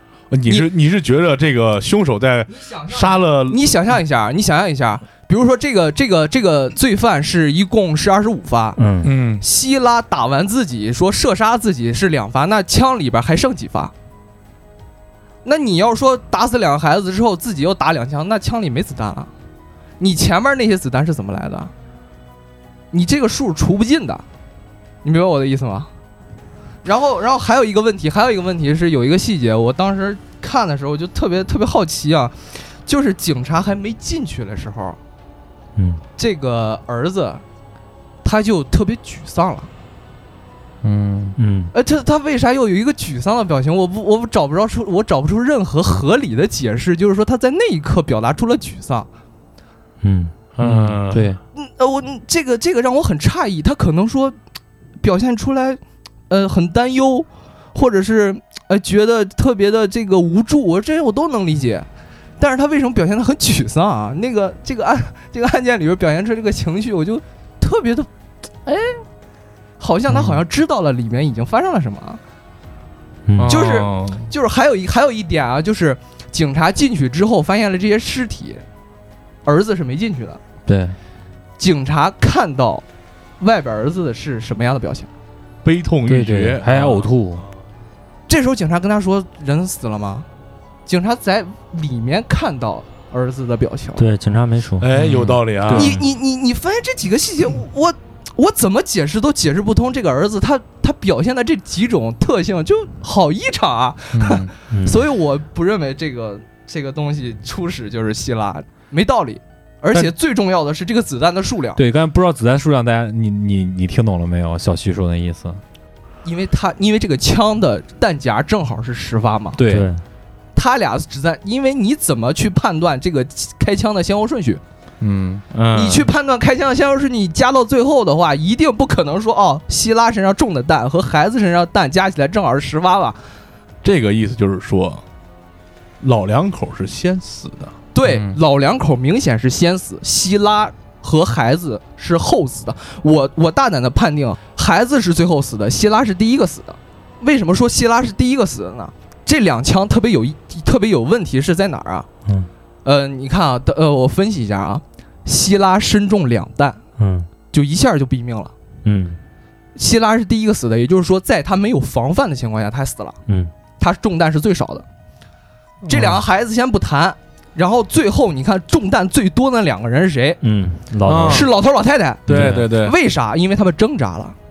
你是你是觉得这个凶手在你想杀了你想象一下，你想象一下，比如说这个这个这个罪犯是一共是二十五发，嗯嗯，希拉打完自己说射杀自己是两发，那枪里边还剩几发？那你要说打死两个孩子之后自己又打两枪，那枪里没子弹了、你前面那些子弹是怎么来的？你这个数除不尽的，你明白我的意思吗？然后，然后还有一个问题，还有一个问题是有一个细节，我当时看的时候就特别特别好奇啊，就是警察还没进去的时候，嗯，这个儿子他就特别沮丧了。嗯嗯呃，他他为啥又有一个沮丧的表情？我不，我找不着出，我找不出任何合理的解释。就是说，他在那一刻表达出了沮丧。嗯嗯，对，嗯，呃，我嗯这个这个让我很诧异。他可能说，表现出来，呃，很担忧，或者是呃，觉得特别的这个无助。我这些我都能理解，但是他为什么表现的很沮丧啊？那个这个案这个案件里边表现出这个情绪，我就特别的，哎，好像他好像知道了里面已经发生了什么啊。嗯就是哦就是还有一还有一点啊，就是警察进去之后发现了这些尸体，儿子是没进去的。对，警察看到外边儿子的是什么样的表情，悲痛对欲对绝，，还呕吐。这时候警察跟他说：“人死了吗？”警察在里面看到儿子的表情。对，警察没说，哎，有道理啊！你你你你发现这几个细节，我我怎么解释都解释不通。这个儿子他他表现的这几种特性就好异常啊！嗯，嗯所以我不认为这个这个东西初始就是希腊，没道理。而且最重要的是这个子弹的数量，对，刚才不知道子弹数量，大家你你你听懂了没有？小旭说的意思。因为他因为这个枪的弹夹正好是十发嘛，对，对，他俩子弹，因为你怎么去判断这个开枪的先后顺序？嗯，嗯你去判断开枪的先后顺序，你加到最后的话，一定不可能说哦，希拉身上中的弹和孩子身上的弹加起来正好是十发吧？这个意思就是说，老两口是先死的，对，嗯老两口明显是先死，希拉和孩子是后死的。我我大胆的判定，孩子是最后死的，希拉是第一个死的。为什么说希拉是第一个死的呢？这两枪特别有一特别有问题是在哪儿啊？嗯，呃，你看啊，呃，我分析一下啊，希拉身中两弹，嗯就一下就毙命了。嗯希拉是第一个死的，也就是说，在他没有防范的情况下，他死了。嗯他中弹是最少的。这两个孩子先不谈，然后最后你看中弹最多的两个人是谁？嗯，老头啊是老头老太太。对对对，为啥？因为他们挣扎了，